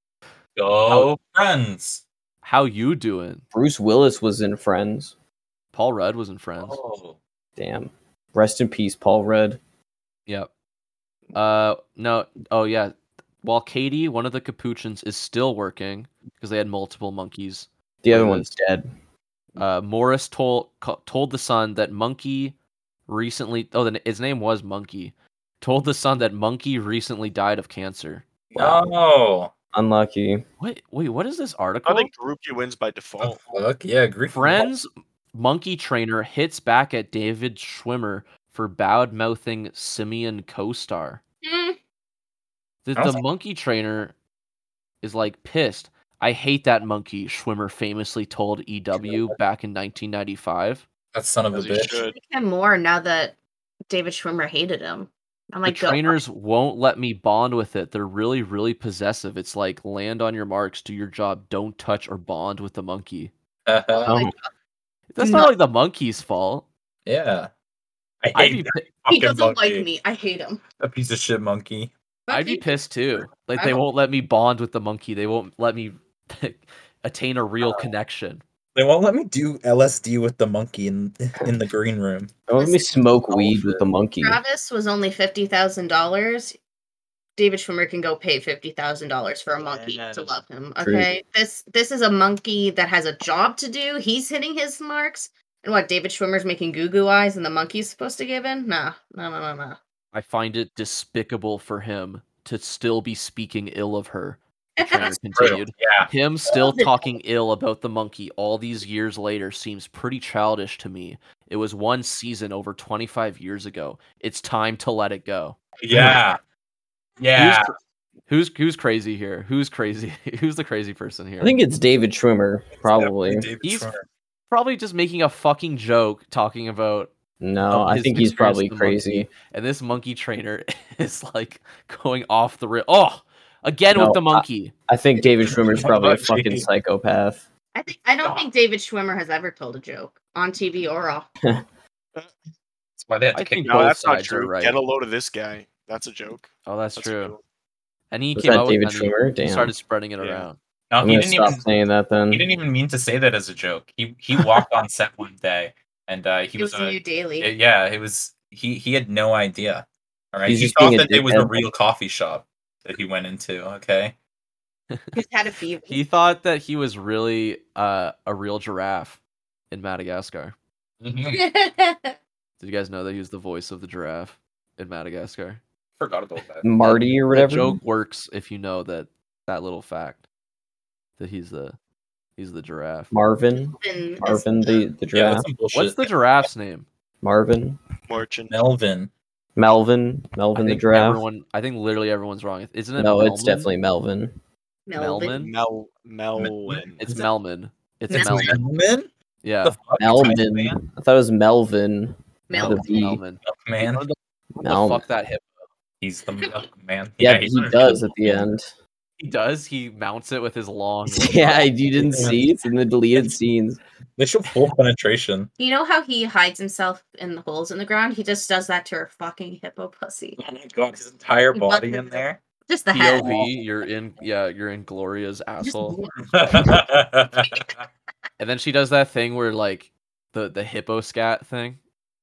Go friends. How you doing? Bruce Willis was in Friends. Paul Rudd was in Friends. Oh. Damn. Rest in peace, Paul Rudd. Yep. Uh no oh yeah. While Katie, one of the capuchins, is still working because they had multiple monkeys. The other Wait, one's dead. Uh, Morris told co- told the son that Monkey recently. Oh, the, his name was Monkey. Told the son that Monkey recently died of cancer. No. Unlucky. Wait, wait, what is this I article? think Groupie wins by Oh, default. fuck. Yeah, agree. Friends monkey trainer hits back at David Schwimmer for bad mouthing Simeon co-star. Mm, The, Sounds the like- monkey trainer is like pissed. I hate that monkey. Schwimmer famously told EW back in 1995. That son of a As you bitch. should. and more now that David Schwimmer hated him. I'm like, the go- trainers won't let me bond with it. They're really, really possessive. It's like land on your marks, do your job, don't touch or bond with the monkey. yeah. Oh, Like, That's No. not like the monkey's fault. I I'd be, hate that pi- he fucking doesn't monkey. like me. I hate him. That piece of shit monkey. I'd be Monkey- pissed too. Like I they don't- won't let me bond with the monkey. They won't let me attain a Oh. real connection. They won't let me do LSD with the monkey in in the green room. Don't let me smoke weed with the monkey. Travis was only fifty thousand dollars. David Schwimmer can go pay fifty thousand dollars for a monkey Man. to love him. True. Okay, this this is a monkey that has a job to do. He's hitting his marks, and what David Schwimmer's making goo goo eyes, and the monkey's supposed to give in? Nah, no, no, no, no. I find it despicable for him to still be speaking ill of her. Trainer True. continued. Yeah. Him still the- talking ill about the monkey all these years later seems pretty childish to me. It was one season over 25 years ago. It's time to let it go. Yeah. Yeah. Who's who's, who's crazy here? Who's crazy? Who's the crazy person here? I think it's David Schwimmer, probably. Definitely David He's- Schwimmer. probably just making a fucking joke talking about No, of Oh, I Oh, his think he's experience probably with the monkey. crazy. and this monkey trainer is like going off the rail. Oh, again No, with the I- monkey. I think David Schwimmer's probably a fucking Gee. psychopath. I think I don't think David Schwimmer has ever told a joke on TV or off. That's why they had I to kick think him No, both that's not sides are true. right. Get a load of this guy. That's a joke. oh, that's, That's a good true. one. And he Was came that out with David and he Schwimmer? Damn. started spreading it Yeah. around. No, I'm he gonna didn't stop even saying that then. he didn't even mean to say that as a joke. He he walked on set one day and uh, he It was was a new a, daily. yeah, it was he he had no idea. All right. He's he just being thought a that it was a dickhead. real coffee shop that he went into, okay? He's had a fever. He thought that he was really uh, a real giraffe in Madagascar. Mhm. Did you guys know that he was the voice of the giraffe in Madagascar? Forgot about that. Marty or The whatever. joke works if you know that that little fact that he's the he's the giraffe. Marvin. Been- Marvin the, the Yeah, giraffe. that's some bullshit. What's the giraffe's name? Marvin. Marching. Melvin? Melvin. Melvin I the think giraffe. everyone. I think literally everyone's wrong. Isn't it? no, it's Melman? definitely Melvin. Melvin. Melman? Mel Melwin. It's Is it- Melman. It's Melman. Melman. Melvin? Yeah. The fuck? Man? Melvin. I thought it was Melvin. Melvin. the- Melman. Man. What the, what the Melman. fuck that hip? He's the milk man. Yeah, he's he not a does good at the man. end. He does. He mounts it with his long. yeah, you didn't see it's in the deleted scenes. They show full penetration. You know how he hides himself in the holes in the ground? He just does that to her fucking hippo pussy. Oh my god, his entire He body buttons in there. Just the head. POV. You're in. Yeah, you're in Gloria's Just asshole. more. And then she does that thing where like the the hippo scat thing.